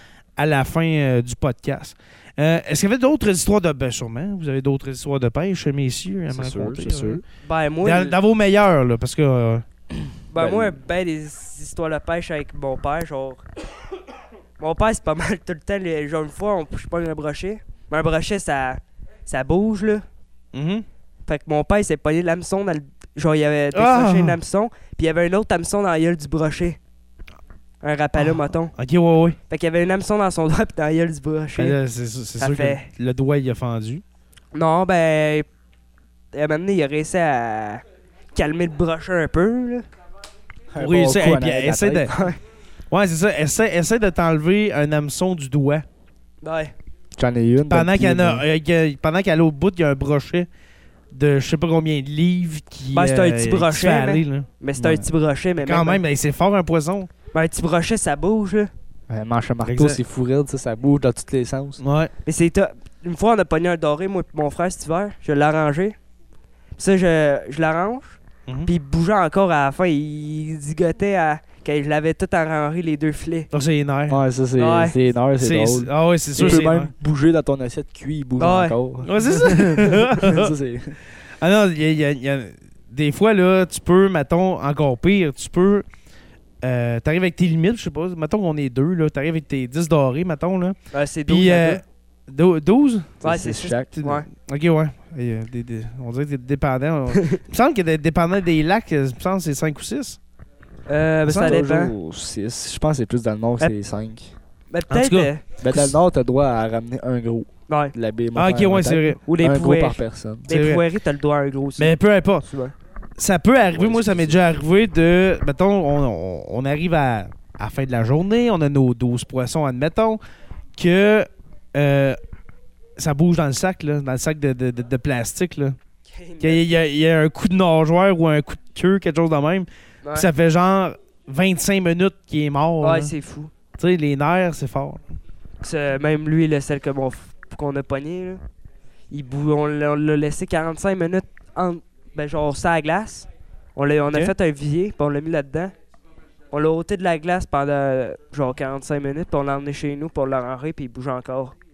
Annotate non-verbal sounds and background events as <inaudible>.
à la fin euh, du podcast. Euh, Est-ce qu'il y avait d'autres histoires de pêche, sûrement Vous avez d'autres histoires de pêche, messieurs, à me C'est sûr, raconter, c'est là? sûr. Ben, moi, Dans, dans vos meilleurs, là, parce que. euh, ben, ben- moi, ben des histoires de pêche avec mon père, genre. <coughs> mon père, c'est pas mal tout le temps. les- genre, une fois, on, je pogne un brochet. Mais un brochet, ça, ça bouge, là. Mm-hmm. mhm. Fait que mon père, il s'est pogné l'hameçon dans le. Genre, il avait Ah! décroché un hameçon, puis il y avait un autre hameçon dans la gueule du brochet. Un rapala, Ah. mettons. Ok, ouais, ouais. Fait qu'il y avait un hameçon dans son doigt, puis dans la gueule du brochet. Ben là, C'est sûr- c'est Ça sûr fait- que le doigt, il a fendu. Non, ben. À un moment donné, il a réussi à calmer le brochet un peu, là. Un Oui, bon essaie- coup hey, en puis arrière de la essaie de- tête. <laughs> Ouais, c'est ça. Essaie, essaie de t'enlever un hameçon du doigt. Ouais. J'en ai une. Pendant depuis, qu'elle a, mais- euh, que- pendant qu'elle est au bout, il y a un brochet de je sais pas combien de livres qui. euh, Ben, c'est un petit qui brochet, fait aller, là. Mais c'était Ouais. un petit brochet, mais Quand même- même, hey, c'est fort un poisson. Ben, un petit brochet, ça bouge, là. Ouais, manche à marteau, Exact. c'est fou raide, ça, ça bouge dans tous les sens. Ouais. Mais c'est top. Une fois, on a pogné un doré, moi et mon frère, cet hiver. Je l'ai arrangé. Ça, je, je l'arrange. Mhm. Puis il bougeait encore à la fin. Il zigotait à... quand je l'avais tout arrangé, les deux filets. Donc, c'est les nerfs. Ouais, ça, c'est Ouais. c'est une heure, c'est drôle. Ah ouais, c'est Tu sûr. peux c'est même bouger dans ton assiette cuit, il bouge <laughs> Ouais. encore. Ouais, c'est <laughs> ça. ça, c'est. <laughs> ah non, il y a- il y a- il y a- Des fois, là, tu peux, mettons, encore pire, tu peux. euh, t'arrives avec tes limites, je sais pas. Mettons qu'on est deux, là. T'arrives avec tes 10 dorés, mettons, là. Ouais, c'est doux. Puis. euh, dou- 12? Ouais, c'est c'est c'est ça. chaque. Ouais. Ok, ouais. Et, euh, des- des- on dirait que t'es dépendant. On- il me semble que t'es dépendant des lacs, euh, il me semble que c'est 5 ou 6. Euh, ben, ça dépend. Toujours six. Je pense que c'est plus dans le nord, Ah. c'est 5. Ben, En tout peut-être. cas. euh, Ben, dans le nord, t'as droit à ramener un gros. ouais. La baie Ah, ok, montagne, ouais, c'est vrai. Ou les Un gros pouvoirs. par personne. C'est vrai. Les poiries, t'as le doigt un gros aussi. Mais peu importe. Souvent. Ça peut arriver. Ouais, Moi, c'est ça m'est ça. déjà arrivé de. Mettons, on, on- on arrive à, à la fin de la journée, on a nos 12 poissons, admettons, que euh, ça bouge dans le sac, là, dans le sac de, de- de- de plastique. Là. Qu'il y a- Il y, a- il y a un coup de nageoire ou un coup de queue, quelque chose de même. Ouais. Puis ça fait genre 25 minutes qu'il est mort. Ouais, là. c'est fou. Tu sais, les nerfs, c'est fort. C'est- même lui, le celle que mon f- qu'on a pogné, là, il bou- on l'a on l'a laissé 45 minutes en, ben, genre ça à glace. On, l'a- on Ok. a fait un vivier, puis on l'a mis là-dedans. On l'a ôté de la glace pendant euh, genre 45 minutes, puis on l'a emmené chez nous, puis on l'a rangé, puis il bouge encore.